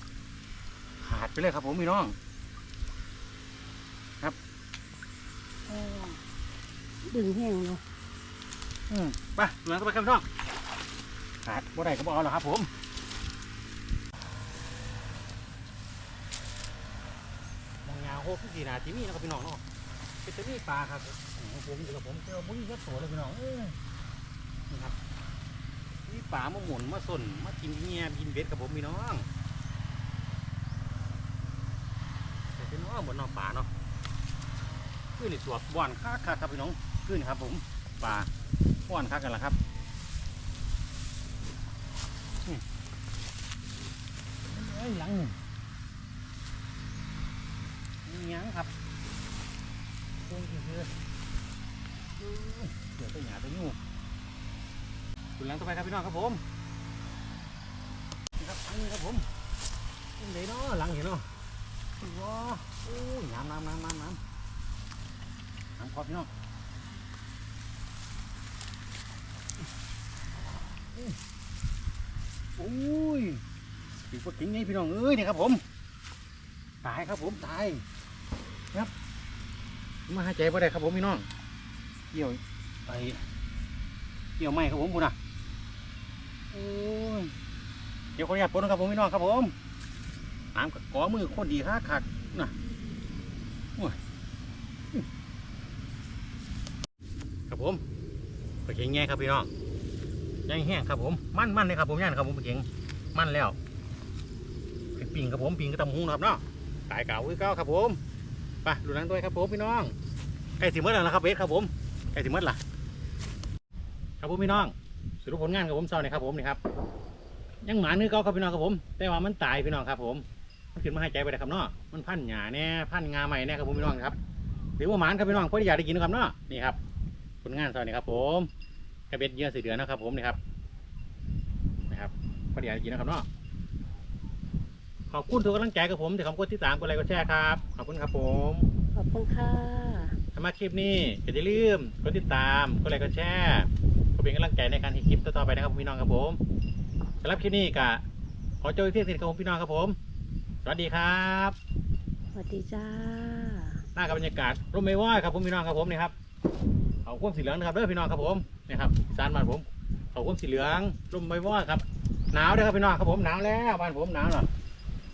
ขาดไปเลยครับผมพี่น้องดึงแห้งเนาะอืมไปเหลือก็ไปครับพี่น้อง ขาดบ่ได้ก็บ่เอาหรอกครับ ผมมองยาวโหกสี่นาทีมีนะครับพี่น้องเนาะเป็นจะมีปลาครับอืมผมอยู่กับผมเจอมุ้ยก็โตเลยพี่น้องเอ้ยนี่ครับมี ปลามาหมุนมาส่นมากินเงียกินเบ็ดกับผมพี่น้องแต่พี่น้องบนน้องปลาเนาะขึ้นในสวดบ่อนค่าค่าครับพี่น้องขึ้นครับผมปลาป้อนคักกันละครับนี่เอ้ยหลังหนึ่งนี่ยังครับเพิ่งคือคือเดี๋ยวไปหยาไปยู่ คุณหลังต่อไปครับพี่น้องครับผมครับอันนี้ครับผมนี่ไหนเนาะหลังเห็นเนาะว้าโอ้ยน้ำน้ำน้ำน้ำน้ำน้ำพอพี่น้องโอ้ยปีกปกิ้งไงพี่น้องเอ้ยนี่ครับผมตายครับผมตายครับ มาหาใจพอได้ครับผมพี่น้องเกี่ยวไปเกี่ยวไม่ครับผมบุญอะ เดี๋ยวขออนุญาตปนนะครับผมพี่น้องครับผมน้ำกับกอมือโคตรดีคักคักนะโอ้ยครับผมไปเก่งแง่ครับพี่น้องยังแห้งครับผมมันมันเลยครับผมย่านครับผมเก่งมันแล้วปิ่งครับผมปิ่งก็ตำหุงนะครับเนาะตายเก่าคือเก่าครับผมไปดูนังด้วยครับผมพี่น้องไก่สิมื่อแล้วนะครับเบสครับผมไก่สิมื่อล่ะครับผมพี่น้อง สรุปผลงานครับผมเศร้านี่ครับผมนี่ครับยังหมาเนื้อเก่าครับพี่น้องครับผม แต่ว่ามันตายพี่น้องครับ ผมมันขึ้นมาให้ใจไปเลยครับเนาะมันพันหยาแน่พันงาใหม่แน่ครับผมพี่น้องครับหรือว่าหมานครับพี่น้องเพื่ออยากได้กินนะครับเนาะนี่ครับผลงานเศร้านี่ครับ ผมกระเบ็ดเหยื่อสีเดือนนะครับ ผมนี่ครับนะครับพอดีอยากกินนะครับเนาะขอบคุณทุกกำลังใจกับผมที่คำกดที่สามกดไลค์กดแชร์ครับขอบคุณครับผมขอบคุณค่ะถ้ามาคลิปนี้ก็อย่าลืมกดติดตามกดไลค์กดแชร์ เพื่อเป็นกำลังใจในการให้คลิปต่อๆไปนะครับพี่น้องครับผมสำหรับคลิปนี้ก็ขอโจยเพียงสิทธิ์ครับผมพี่น้องครับผม สวัสดีครับสวัสดีจ้าหน้ากับบรรยากาศร่มไม่ว่ายครับผมพี่น้องครับผมนี่ครับเขาควมสีเหลืองนะครับเด้อพี่น้องครับผมนี่ครับอีสานบ้านผมเขาควมสีเหลืองร่มไม่ว่ายครับหนาวเด้อครับพี่น้องครับผมหนาวแล้วบ้านผมหนาวเหรอ